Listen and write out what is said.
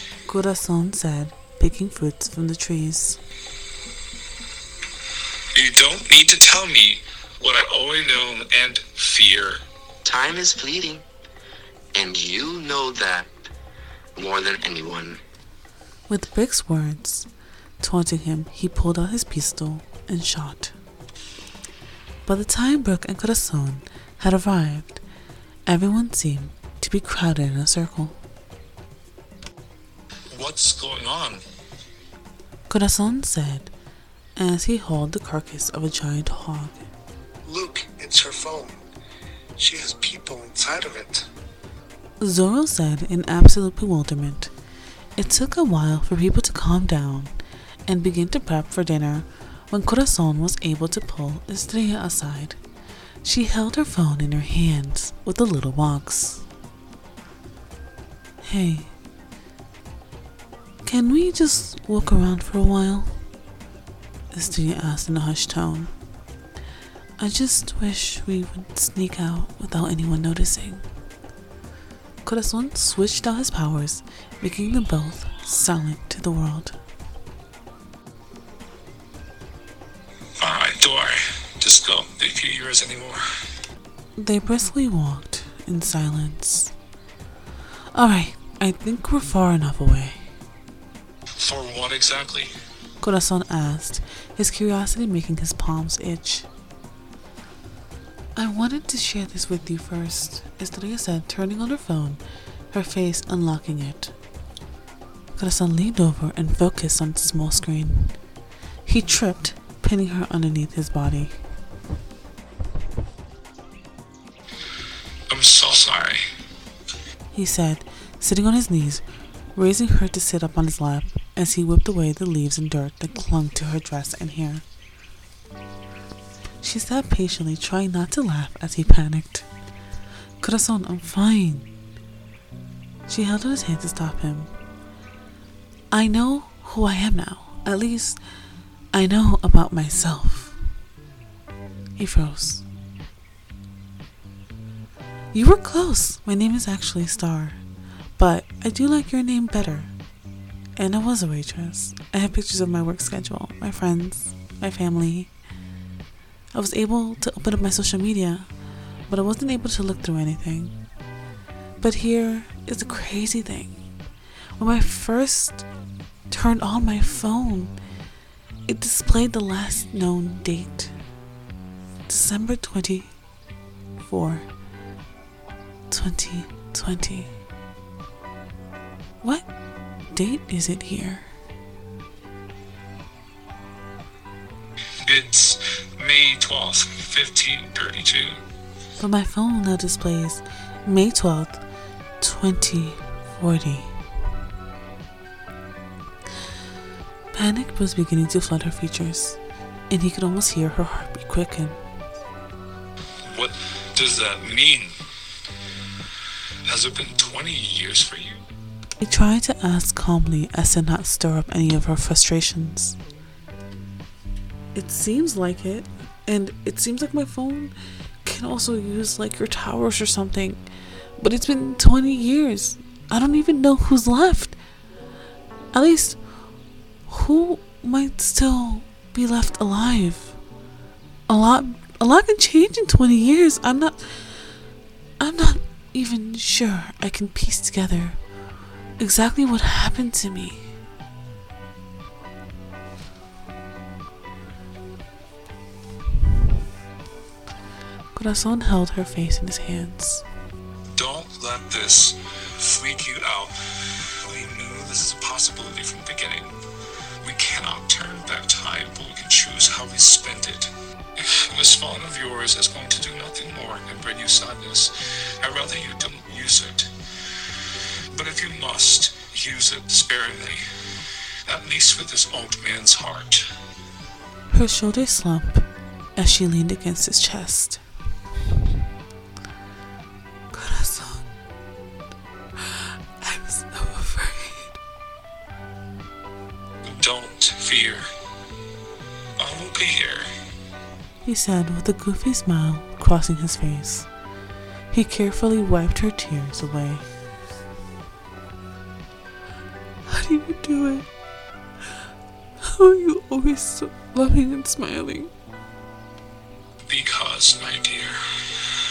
Corazon said, picking fruits from the trees. You don't need to tell me what I already know and fear. Time is fleeting, and you know that more than anyone. With Brooke's words taunting him, he pulled out his pistol and shot. By the time Brooke and Corazon had arrived, everyone seemed to be crowded in a circle. What's going on? Corazon said as he hauled the carcass of a giant hog. Luke, it's her phone. She has people inside of it. Zoro said in absolute bewilderment. It took a while for people to calm down and begin to prep for dinner when Corazon was able to pull Estrella aside. She held her phone in her hands with a little box. Hey, can we just walk around for a while? Estrella asked in a hushed tone. I just wish we would sneak out without anyone noticing. Corazon switched out his powers, making them both silent to the world. Go. They can't hear us anymore. They briskly walked in silence. Alright, I think we're far enough away. For what exactly? Corazon asked, his curiosity making his palms itch. I wanted to share this with you first, Estrella said, turning on her phone, her face unlocking it. Corazon leaned over and focused on the small screen. He tripped, pinning her underneath his body. He said, sitting on his knees, raising her to sit up on his lap as he whipped away the leaves and dirt that clung to her dress and hair. She sat patiently, trying not to laugh as he panicked. Corazon, I'm fine. She held out his hand to stop him. I know who I am now. At least, I know about myself. He froze. You were close. My name is actually Star. But I do like your name better. And I was a waitress. I have pictures of my work schedule, my friends, my family. I was able to open up my social media, but I wasn't able to look through anything. But here is the crazy thing. When I first turned on my phone, it displayed the last known date December 24, 2020. What date is it here? It's May 12th, 1532. But my phone now displays May 12th, 2040. Panic was beginning to flood her features, and he could almost hear her heartbeat quicken. What does that mean? Has it been 20 years for you? He tried to ask calmly as to not stir up any of her frustrations. It seems like it, and it seems like my phone can also use like your towers or something. But it's been 20 years. I don't even know who's left. At least, who might still be left alive? A lot, a lot can change in 20 years. I'm not, I'm not even sure I can piece together exactly what happened to me. Corazon held her face in his hands. Don't let this freak you out. We knew this is a possibility from the beginning. We cannot turn back time, but we can choose how we spend it. If this phone of yours is going to do nothing more than bring you sadness, I'd rather you don't use it. But if you must, use it sparingly. At least with this old man's heart. Her shoulders slumped as she leaned against his chest. Fear. I will be here, he said with a goofy smile crossing his face. He carefully wiped her tears away. How do you do it? How are you always so loving and smiling? Because, my dear,